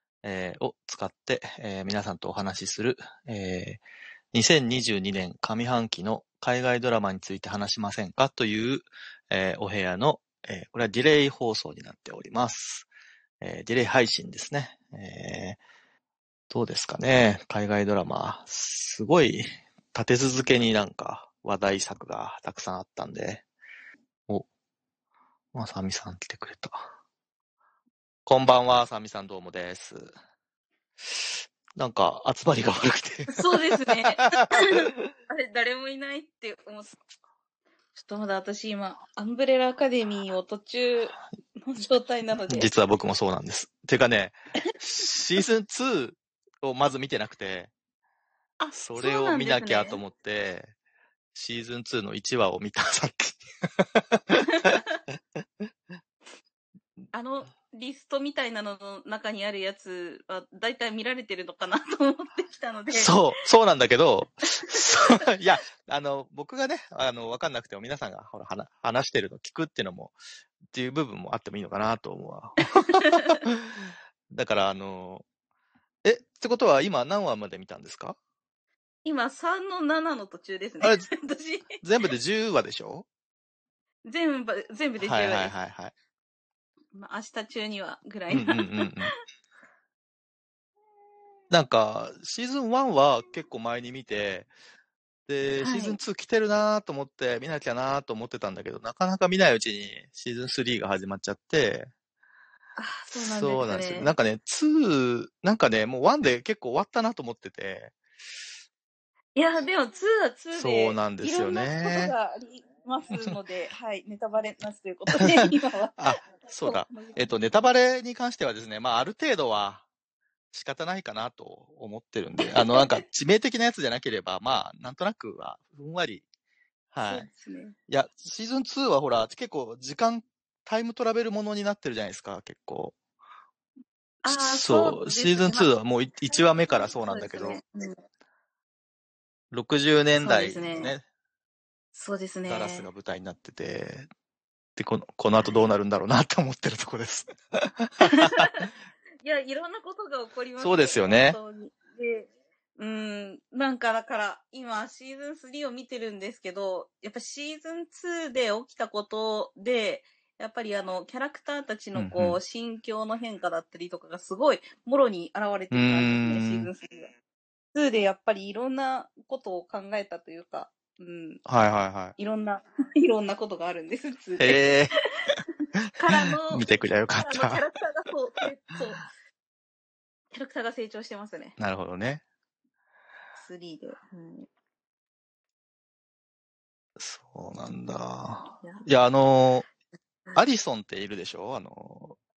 えーを使って、えー皆さんとお話しする、えー2022年上半期の海外ドラマについて話しませんかという、えーお部屋の、えーこれはディレイ放送になっております。えーディレイ配信ですね。えーどうですかね海外ドラマ。すごい立て続けになんか話題作がたくさんあったんで。お、まさみさん来てくれた。こんばんは、さみさんどうもです。なんか集まりが悪くて。そうです ね。あれ、誰もいないって思った。ちょっとまだ私今、アンブレラアカデミーを途中の状態なので。実は僕もそうなんです。てかね、シーズン2をまず見てなくて、あ、それを見なきゃとっ思って、シーズン2の1話を見た、さっき。て。あの、リストみたいなのの中にあるやつは、だいたい見られてるのかなと思ってきたので。う。そう、そうなんだけど、そういや、あの、僕がね、あの、わかんなくても皆さんがほら話話してるの聞くっていうのも、っていう部分もあってもいいのかなと思う わ。だから、あの、え、ってことは今何話まで見たんですか今、3の7の途中ですね。あれ私、全部で10話でしょ全部、全部で10話はでいす。はいはいはい。まあ、明日中にはぐらうんいうんうな。ん うんなんか、シーズン1は結構前に見て、で、はいシーズン2来てるなーと思って、見なきゃなーと思ってたんだけど、なかなか見ないうちにシーズン3が始まっちゃって、あ、そうなんですね。なんかね、2、なんかね、もう1で結構終わったなと思ってて、いや、でも2は2で、そうなんですよねいろんなことがあります ので、はい、ネタバレなしということで、今は。あ、そうだ。。えっと、ネタバレに関してはですね、まあ、ある程度は仕方ないかなと思ってるんで、あの、 なんか致命的なやつじゃなければ、まあ、なんとなくは、ふんわり、ははいい。。そうですね。いや、シーズン2はほら、結構時間、タイムトラベルものになってるじゃないですか、結構。あーそう、シーズン2ははもう1話目からそうなんだけど、60年代のねそうですそうですね。ダラスが舞台になってて、で、この、この後どうなるんだろうなって思ってるとこです。いや、いろんなことが起こりますそうですよね本当にで、うん、なんかだから、今、シーズン3を見てるんですけど、やっぱシーズン2で起きたことで、やっぱりあの、キャラクターたちのこう、うんう心境の変化だったりとかがすごい、もろに現れてるんですね、シうーんーズン3が。2でやっぱりいろんなことを考えたというか、うん、はいはい はいろんな、いろんなことがあるんです、2い。で。へえからの、 見てくりゃよかっあのキャた。ラクターがこう、そう。キャラクターが成長してますね。なるほどね。 3で。うん、そうなんだ。いやいや、あのーアリソンっているでしょあの